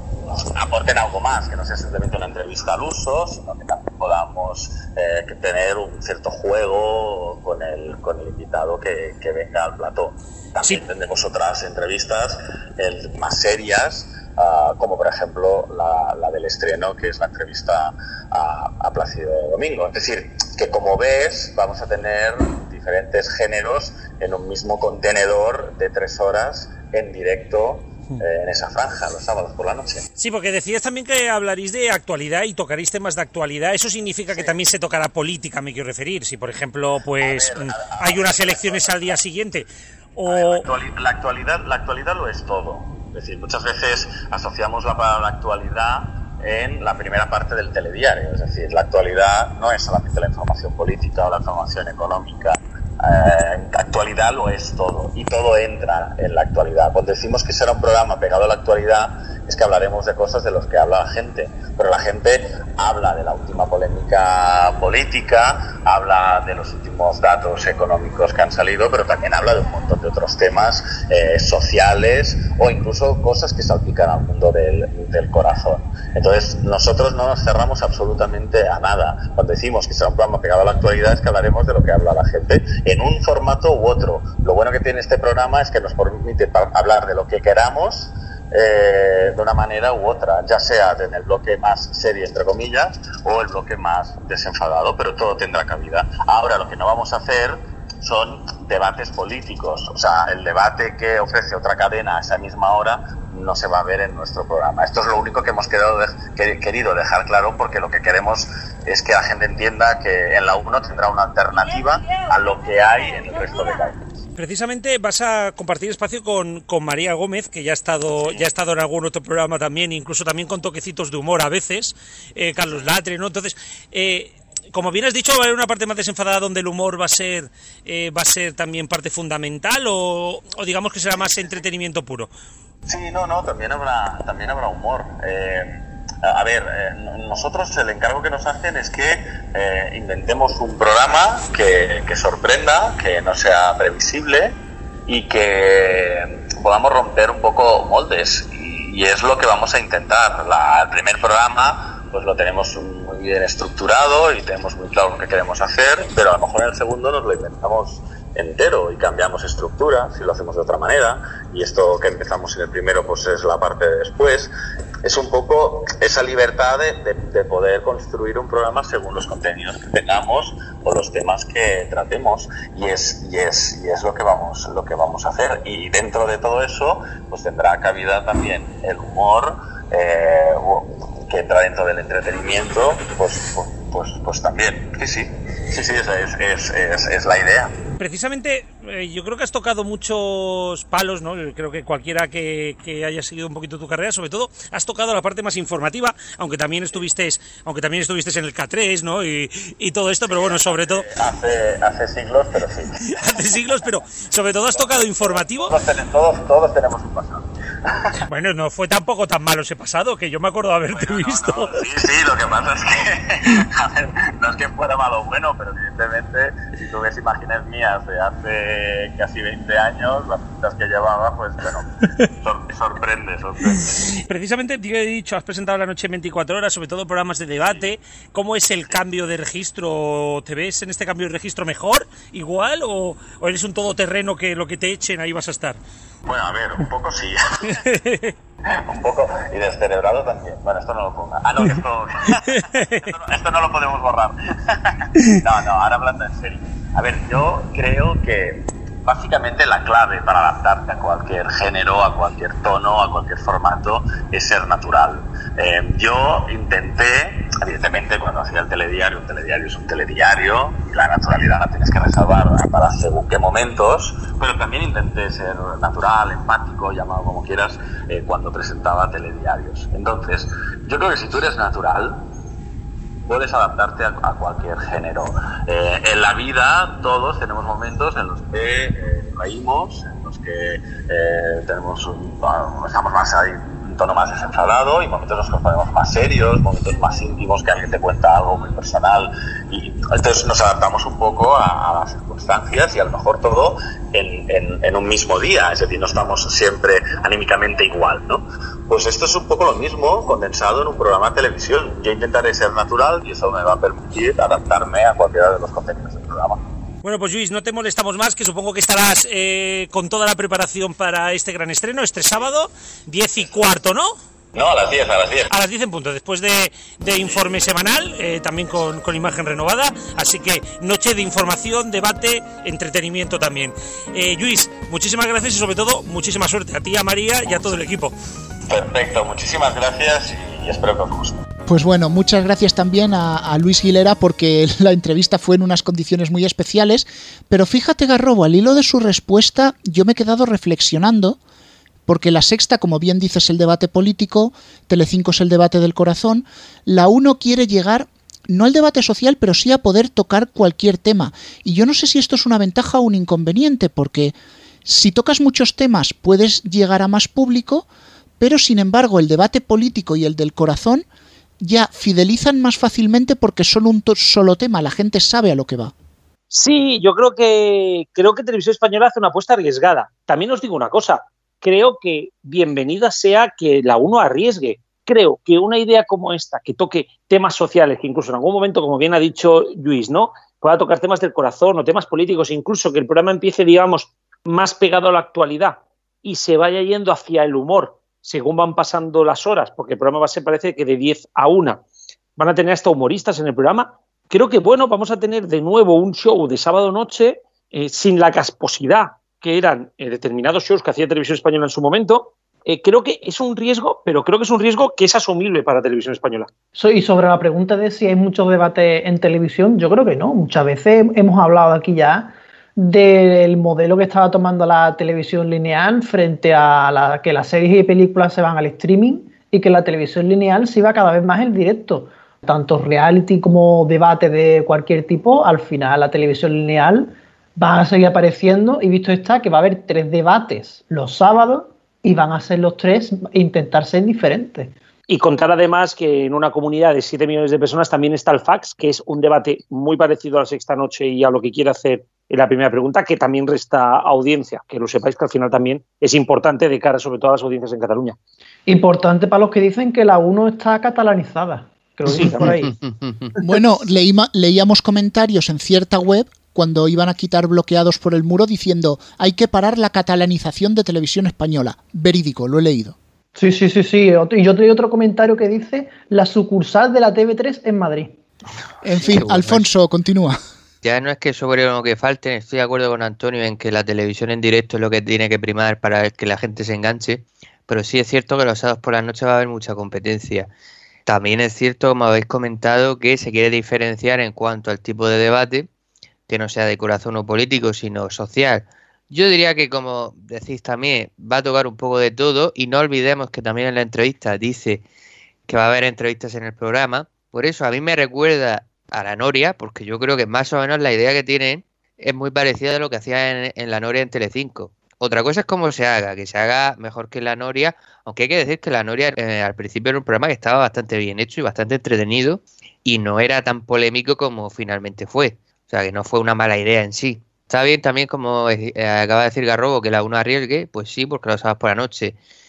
aporten algo más, que no sea simplemente una entrevista al uso, sino que también podamos eh, tener un cierto juego con el, con el invitado que, que venga al plató. También tendremos otras entrevistas más serias Ah, como por ejemplo la, del estreno, que es la entrevista a, a Plácido Domingo. Es decir, que como ves, vamos a tener diferentes géneros en un mismo contenedor de tres horas en directo hmm. eh, en esa franja los sábados por la noche. Sí, porque decías también que hablaréis de actualidad y tocaréis temas de actualidad. Eso significa que también se tocará política, me quiero referir. Si, por ejemplo, pues mm, hay unas elecciones al día siguiente. O... la, actualidad, la actualidad lo es todo. Es decir, muchas veces asociamos la palabra actualidad en la primera parte del telediario. Es decir, la actualidad no es solamente la información política o la información económica. Eh, actualidad lo es todo y todo entra en la actualidad. Cuando decimos que será un programa pegado a la actualidad, es que hablaremos de cosas de los que habla la gente, pero la gente habla de la última polémica política, habla de los últimos datos económicos que han salido, pero también habla de un montón de otros temas eh, sociales o incluso cosas que salpican al mundo del, del, corazón. Entonces, nosotros no nos cerramos absolutamente a nada. Cuando decimos que será un programa pegado a la actualidad, es que hablaremos de lo que habla la gente en un formato u otro. Lo bueno que tiene este programa es que nos permite hablar de lo que queramos eh, de una manera u otra, ya sea en el bloque más serio, entre comillas, o el bloque más desenfadado, pero todo tendrá cabida. Ahora lo que no vamos a hacer son debates políticos, o sea, el debate que ofrece otra cadena a esa misma hora no se va a ver en nuestro programa. Esto es lo único que hemos querido dejar claro porque lo que queremos es que la gente entienda que en la 1 tendrá una alternativa a lo que hay en el resto de cadenas. Precisamente vas a compartir espacio con, María Gómez, que ya ha estado ya ha estado en algún otro programa también, incluso también con toquecitos de humor a veces, eh, Carlos Latre, ¿no? Entonces, eh, como bien has dicho, va a haber una parte más desenfadada donde el humor va a ser, eh, va a ser también parte fundamental o, o, digamos que será más entretenimiento puro. Sí, no, no, también habrá, también habrá humor. Eh, a ver, eh, nosotros el encargo que nos hacen es que eh, inventemos un programa que, que, sorprenda, que no sea previsible y que podamos romper un poco moldes. Y, y es lo que vamos a intentar. La, el primer programa pues lo tenemos muy bien estructurado y tenemos muy claro lo que queremos hacer, pero a lo mejor en el segundo nos lo inventamos entero y cambiamos estructura si lo hacemos de otra manera y esto que empezamos en el primero pues es la parte de después. Es un poco esa libertad de, de, de, poder construir un programa según los contenidos que tengamos o los temas que tratemos y es y es y es lo que vamos lo que vamos a hacer. Y dentro de todo eso pues tendrá cabida también el humor eh, que entra dentro del entretenimiento pues pues, pues, pues también sí sí sí sí esa es, es, es, es la idea precisamente eh, yo creo que has tocado muchos palos, ¿no? Creo que cualquiera que, que, haya seguido un poquito tu carrera, sobre todo, has tocado la parte más informativa, aunque también estuviste, aunque también estuviste en el K3, ¿no? Y, y todo esto, pero bueno, sobre todo. Hace, hace siglos, pero sí. hace siglos, pero sobre todo has tocado informativo. Todos, todos, todos tenemos un pasado. Bueno, no fue tampoco tan malo ese pasado, que yo me acuerdo de haberte bueno, visto. No, no. Sí, sí, lo que pasa es que, a ver, no es que fuera malo o bueno, pero evidentemente, si tú ves imágenes mías de hace casi 20 años, las pintas que llevaba, pues bueno, sor sorprende, sorprende. Precisamente, te he dicho, has presentado la noche en 24 horas, sobre todo programas de debate. ¿Cómo es el cambio de registro? ¿Te ves en este cambio de registro mejor, igual, o, o eres un todoterreno que lo que te echen ahí vas a estar? Bueno, a ver, un poco sí. un poco, y descerebrado también. Bueno, esto no lo ponga. Ah, no, que esto, esto, no, esto no lo podemos borrar. no, no, ahora hablando en serio. A ver, yo creo que básicamente la clave para adaptarte a cualquier género, a cualquier tono, a cualquier formato es ser natural. Eh, yo intenté, evidentemente cuando hacía el telediario, un telediario es un telediario, y la naturalidad la tienes que reservar para según qué momentos, pero también intenté ser natural, empático, llamado como quieras, eh, cuando presentaba telediarios. Entonces, yo creo que si tú eres natural, puedes adaptarte a, a cualquier género. Eh, en la vida todos tenemos momentos en los que eh, reímos, en los que eh, tenemos un, estamos más ahí tono más desenfadado y momentos en los que nos ponemos más serios, momentos más íntimos que alguien te cuenta algo muy personal y entonces nos adaptamos un poco a, a las circunstancias y a lo mejor todo en, en, en, un mismo día, es decir, no estamos siempre anímicamente igual, ¿no? Pues esto es un poco lo mismo condensado en un programa de televisión. Yo intentaré ser natural y eso me va a permitir adaptarme a cualquiera de los contenidos del programa. Bueno, pues Luis, no te molestamos más, que supongo que estarás eh, con toda la preparación para este gran estreno, este sábado, 10 y cuarto, ¿no? No, a las 10, a las 10. A las 10 en punto, después de, de informe semanal, eh, también con, con, imagen renovada. Así que noche de información, debate, entretenimiento también. Eh, Luis, muchísimas gracias y sobre todo muchísima suerte a ti, a María y a todo el equipo. Perfecto, muchísimas gracias y espero que os guste. Pues bueno, muchas gracias también a, Luis Guilera porque la entrevista fue en unas condiciones muy especiales. Pero fíjate, Garrobo, al hilo de su respuesta, yo me he quedado reflexionando porque la sexta, como bien dices, es el debate político, Telecinco es el debate del corazón, la uno quiere llegar no al debate social, pero sí a poder tocar cualquier tema. Y yo no sé si esto es una ventaja o un inconveniente, porque si tocas muchos temas puedes llegar a más público, pero sin embargo el debate político y el del corazón ya fidelizan más fácilmente porque son un solo tema, la gente sabe a lo que va. Sí, yo creo que creo que Televisión Española hace una apuesta arriesgada. También os digo una cosa, creo que bienvenida sea que la uno arriesgue. Creo que una idea como esta, que toque temas sociales, que incluso en algún momento, como bien ha dicho Luis, ¿no? pueda tocar temas del corazón o temas políticos, incluso que el programa empiece, digamos, más pegado a la actualidad y se vaya yendo hacia el humor según van pasando las horas, porque el programa va a ser, parece que de 10 a 1. Van a tener hasta humoristas en el programa. Creo que, bueno, vamos a tener de nuevo un show de sábado noche eh, sin la casposidad que eran eh, determinados shows que hacía Televisión Española en su momento, eh, creo que es un riesgo, pero creo que es un riesgo que es asumible para Televisión Española. Y sobre la pregunta de si hay mucho debate en televisión, yo creo que no. Muchas veces hemos hablado aquí ya del modelo que estaba tomando la televisión lineal frente a la, que las series y películas se van al streaming y que la televisión lineal se iba cada vez más en directo. tanto reality como debate de cualquier tipo, al final la televisión lineal va a seguir apareciendo y visto está que va a haber tres debates los sábados y van a ser los tres intentar ser diferentes. Y contar además que en una comunidad de 7 millones de personas también está el fax, que es un debate muy parecido a la sexta noche y a lo que quiere hacer la primera pregunta, que también resta audiencia. Que lo sepáis que al final también es importante de cara sobre todo a las audiencias en Cataluña. Importante para los que dicen que la 1 está catalanizada. Que lo Sí, por ahí. Bueno, leíma- leíamos comentarios en cierta web cuando iban a quitar bloqueados por el muro diciendo hay que parar la catalanización de televisión española. Verídico, lo he leído. Sí, sí, sí, sí. Y yo tengo otro comentario que dice la sucursal de la TV3 en Madrid. En fin, bueno Alfonso, continúa. Ya no es que sobre lo que falten, estoy de acuerdo con Antonio en que la televisión en directo es lo que tiene que primar para que la gente se enganche, pero sí es cierto que los sábados por la noche va a haber mucha competencia. También es cierto, como habéis comentado, que se quiere diferenciar en cuanto al tipo de debate, que no sea de corazón o político, sino social. Yo diría que, como decís también, va a tocar un poco de todo y no olvidemos que también en la entrevista dice que va a haber entrevistas en el programa. Por eso a mí me recuerda a la Noria, porque yo creo que más o menos la idea que tienen es muy parecida a lo que hacía en, la Noria en Telecinco. Otra cosa es cómo se haga, que se haga mejor que la Noria, aunque hay que decir que la Noria eh, al principio era un programa que estaba bastante bien hecho y bastante entretenido y no era tan polémico como finalmente fue. O sea, que no fue una mala idea en sí. Está bien también, como eh, acaba de decir Garrobo, que la 1 arriesgue, pues sí, porque lo sabes por la noche.